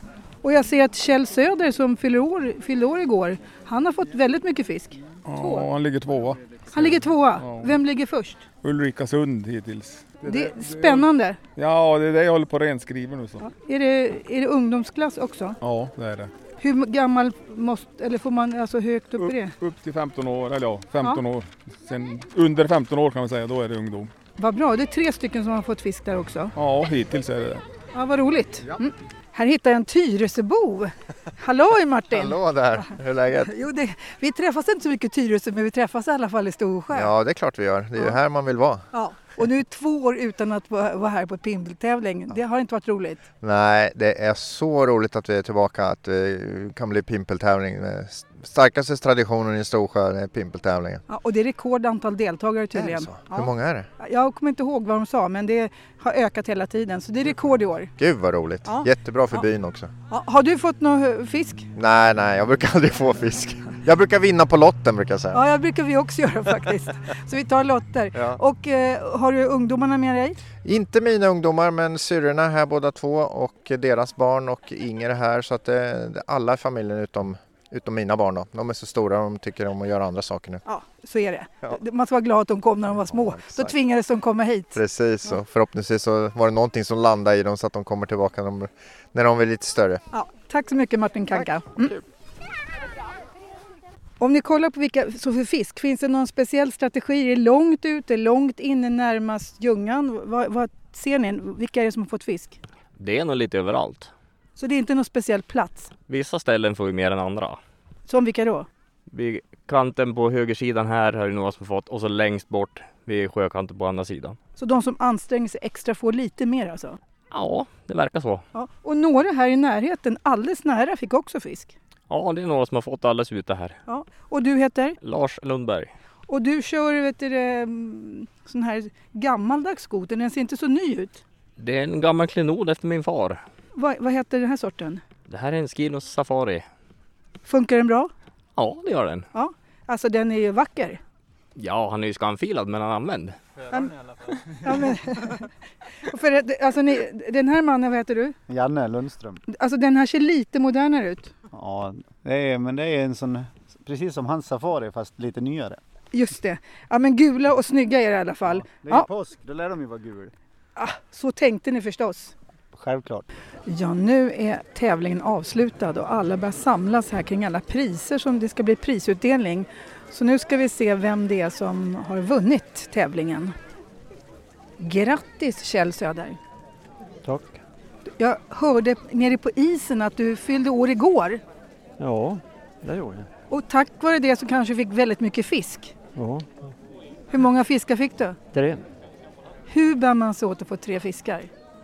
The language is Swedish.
Och jag ser att Kjell Söder som fyllde år, fyllde år igår, han har fått väldigt mycket fisk. Ja, han ligger tvåa. Han ligger tvåa. Vem ligger först? Ulrika Sund hittills. Det är spännande. Ja, det är det jag håller på och renskriver nu. Så. Är det, är det ungdomsklass också? Ja, det är det. Hur gammal måste, eller får man, alltså hur högt upp är det? Upp till 15 år, eller ja, 15 Ja. år. Sen, under 15 år kan man säga, då är det ungdom. Vad bra, det är tre stycken som har fått fisk där också. Ja, hittills är det det. Ja, vad roligt. Mm. Här hittar jag en Tyresöbo. Halloj Martin! Hallå där, hur är läget? Jo, det, vi träffas inte så mycket i Tyresö, men vi träffas i alla fall i Storsjö. Ja. Ja, det är klart vi gör. Det är ju här man vill vara. Och nu två år utan att vara vara här på pindeltävling. Det har inte varit roligt. Nej, det är så roligt att vi är tillbaka, att det kan bli pimpeltävling. Den Starkaste traditionen i Storsjö det är pimpeltävlingen. Ja, och det är rekord antal deltagare tydligen. så? Ja. Hur många är det? Jag kommer inte ihåg vad de sa, men det har ökat hela tiden. Så det är rekord i år. Gud vad roligt! Ja. Jättebra för byn också. Ja, har du fått någon hö- fisk? Nej, nej, jag brukar aldrig få fisk. Jag brukar vinna på lotten brukar jag säga. Ja, det brukar vi också göra faktiskt. Så vi tar lotter. Ja. Och eh, har du ungdomarna med dig? Inte mina ungdomar, men syrrorna är här båda två och deras barn och Inger är här. Så att det, det är alla i familjen utom, utom mina barn då. De är så stora de tycker om att göra andra saker nu. Ja, så är det. Man ska vara glad att de kom när de var små. Då tvingades de komma hit. Precis, och förhoppningsvis så var det någonting som landade i dem så att de kommer tillbaka när de, när de är lite större. Ja, tack så mycket Martin Kanka. Mm. Om ni kollar på vilka så för fisk, finns det någon speciell strategi? Är det långt ute, långt inne närmast ljungan? Vad, vad ser ni? Vilka är det som har fått fisk? Det är nog lite överallt. Så det är inte någon speciell plats? Vissa ställen får ju mer än andra. Som vilka då? Vid kanten på högersidan här har det några som fått och så längst bort vid sjökanten på andra sidan. Så de som anstränger sig extra får lite mer alltså? Ja, det verkar så. ja. Och några här i närheten, alldeles nära, fick också fisk. Ja, det är några som har fått alldeles ute här. Ja. Och du heter? Lars Lundberg. Och du kör vet du, det, mm, sån här gammaldags skoter, den ser inte så ny ut. Det är en gammal klenod efter min far. Vad, vad heter den här sorten? Det här är en Skinos Safari. Funkar den bra? Ja, det gör den. Ja, alltså den är ju vacker. Ja, han är ju skamfilad men han är använd. Ja, men, Och för att, alltså, ni, den här mannen, vad heter du? Janne Lundström. Alltså den här ser lite modernare ut. Ja, det är, men det är en sån, precis som hans safari fast lite nyare. Just det. Ja men gula och snygga är det i alla fall. Det är ju Ja, påsk, då lär de ju vara gul. så tänkte ni förstås. Självklart. Ja, nu är tävlingen avslutad och alla börjar samlas här kring alla priser som det ska bli prisutdelning. Så nu ska vi se vem det är som har vunnit tävlingen. Grattis Kjell Söder! Tack. Jag hörde nere på isen att du fyllde år igår Ja, det gjorde jag. och tack vare det så kanske du fick väldigt mycket fisk. Ja, Hur många fiskar fick du? tre. Hur bär man sig åt att få tre fiskar?